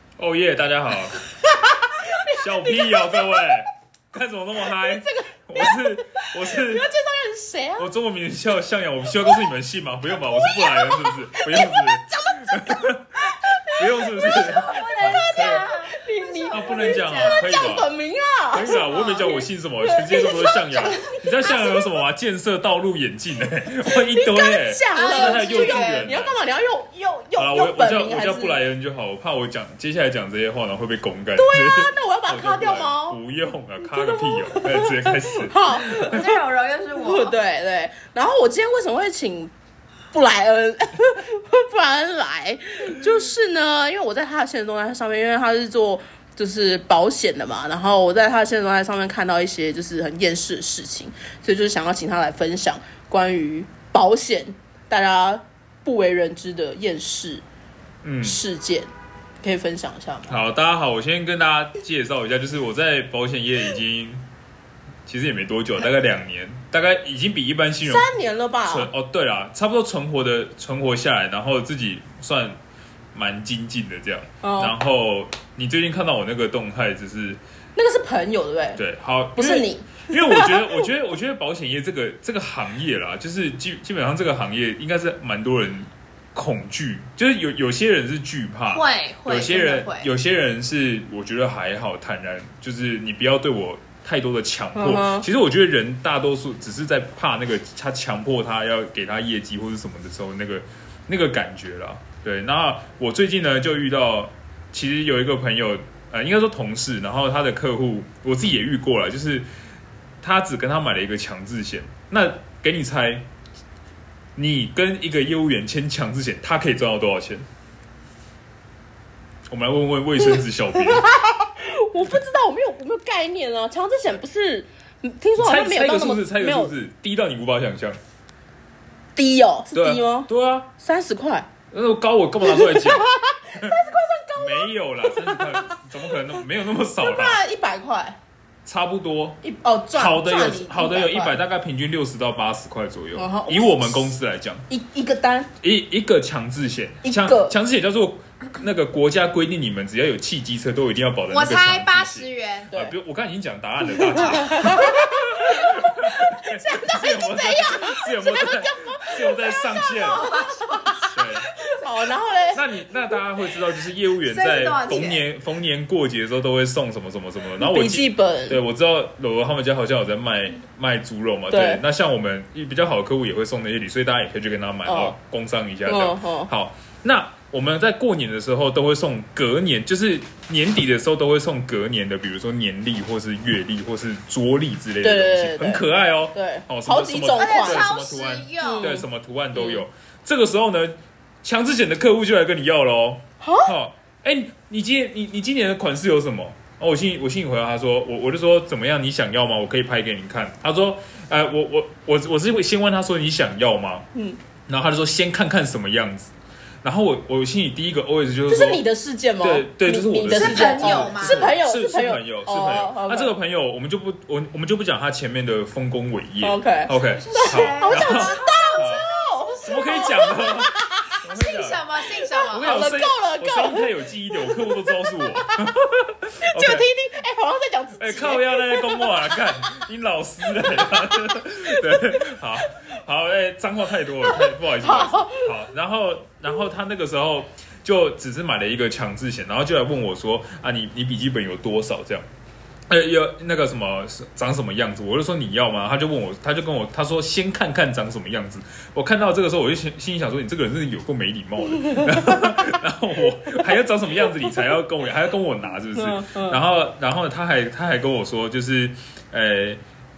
哦耶！大家好，小屁哦，各位，看怎么那么嗨？我是我是要介绍认识谁啊？我中文名叫向阳，我需要告诉你们姓吗？不用吧，我是布莱恩，是不是？不用是不是？不用是不是？你你啊，不能讲啊，可以叫吧本？名啊可？以吧？我也没讲我姓什么，全世界都不是向阳。你知道向阳有什么吗？建设道路眼镜哎，我一堆哎，讲那了还有幼稚你要园。啊干嘛？你要用用好用了，我用我本叫名我还叫是？布莱恩就好，我怕我讲接下来讲这些话，然后会被公干。对啊，那我要把 它我就卡掉哦不来吗？不用啊，卡个屁哦！ 哎，直接开始。好，我最柔柔又是不我， 对对。然后我今天为什么会请布莱恩？ 布莱恩来，就是呢，因为我在他的现实动态上面，因为他是做就是保险的嘛，然后我在他的现实动态上面看到一些就是很厌世的事情，所以就是想要请他来分享关于保险大家不为人知的厌世嗯，事件，可以分享一下吗？好，大家好，我先跟大家介绍一下，就是我在保险业已经其实也没多久，大概两年，大概已经比一般新人三年了吧？存哦，对啦，差不多存活的存活下来，然后自己算蛮精进的这样。哦然后你最近看到我那个动态，就是那个是朋友对不对？对，好，不因是为你，因为我觉得，我觉得，我觉得保险业这个这个行业啦，就是基基本上这个行业应该是蛮多人恐惧，就是有有些人是惧怕，会会有些人真的会有些人是我觉得还好，坦然就是你不要对我太多的强迫。嗯哼其实我觉得人大多数只是在怕那个他强迫他要给他业绩或者什么的时候那个那个感觉啦。对，那我最近呢就遇到，其实有一个朋友，呃，应该说同事，然后他的客户，我自己也遇过了，就是他只跟他买了一个强制险，那给你猜。你跟一个业务员签强制险，他可以赚到多少钱？我们来问问卫生纸小编， 我不知道，我没有我没有概念啊。强制险不是听说好猜像没有猜到个那数字，么猜没个数有字，低到你无法想象，低哦，是对低啊吗，？对啊，三十块，那种高我干嘛拿出来 讲？三十块算高没有啦，三十块怎么可能那么没有那么少 不啦？啊然一百块差不多，一哦赚好的赚你有好的有一块百，大概平均六十到八十块左右哦好。以我们公司来讲，一一个单一一个强制险一，强个强制险叫做那个国家规定，你们只要有汽机车都一定要保的那个我强制险。猜八十元，对啊，不用，我刚才已经讲答案了，大家。讲到底怎样？是有没有在？是有没有在上线？对，哦，然后嘞，那你那大家会知道，就是业务员所以在是多少钱逢年逢年过节的时候都会送什么什么什么。然后我笔记记，本对我知道柔柔他们家好像有在卖卖猪肉嘛，对对。那像我们比较好的客户也会送那些礼，所以大家也可以去跟他买，哦然后工商一下这嗯样。哼，好，那我们在过年的时候都会送隔年，就是年底的时候都会送隔年的，比如说年历或是月历或是桌历之类的对东对对对西，很可爱哦。对哦，什么好几种什么而且款，嗯超实用，对，什么图案都有。这个时候呢，强制险的客户就来跟你要喽。好，哎、你你今年你你今年的款式有什么？哦，我心里我心里回答他说，我我就说怎么样，你想要吗？我可以拍给你看。他说，哎、我我我我是会先问他说你想要吗？嗯，然后他就说先看看什么样子。然后我我心里第一个 always 就是这说是你的事件吗？对对，你就是我你的的事事情件，朋友哦吗是朋友，哦是朋朋友，是朋友。那这个朋友，我们就不我我们就不讲他前面的丰功伟业。 OK OK，好，好想然后友怎么可以讲呢？怎么可以姓讲什么姓什啊我么跟，你讲好了声音够了我声音太有记忆点，我客户都知道是 我。就听 OK，听，哎，好像在讲自己，哎、靠腰在公我啊，干你老师嘞！对，好好，哎、脏话太多了，太不好意思。不好意思好好，然后然后他那个时候就只是买了一个强制险，然后就来问我说啊，你你笔记本有多少这样？呃，有那个什么长什么样子，我就说你要吗？他就问我，他就跟我他说先看看长什么样子。我看到这个时候，我就心心里想说，你这个人真是有够没礼貌啊的。然后 我还要长什么样子，你才要跟我还要跟我拿，是不是嗯？嗯然后然后他还他还跟我说，就是呃，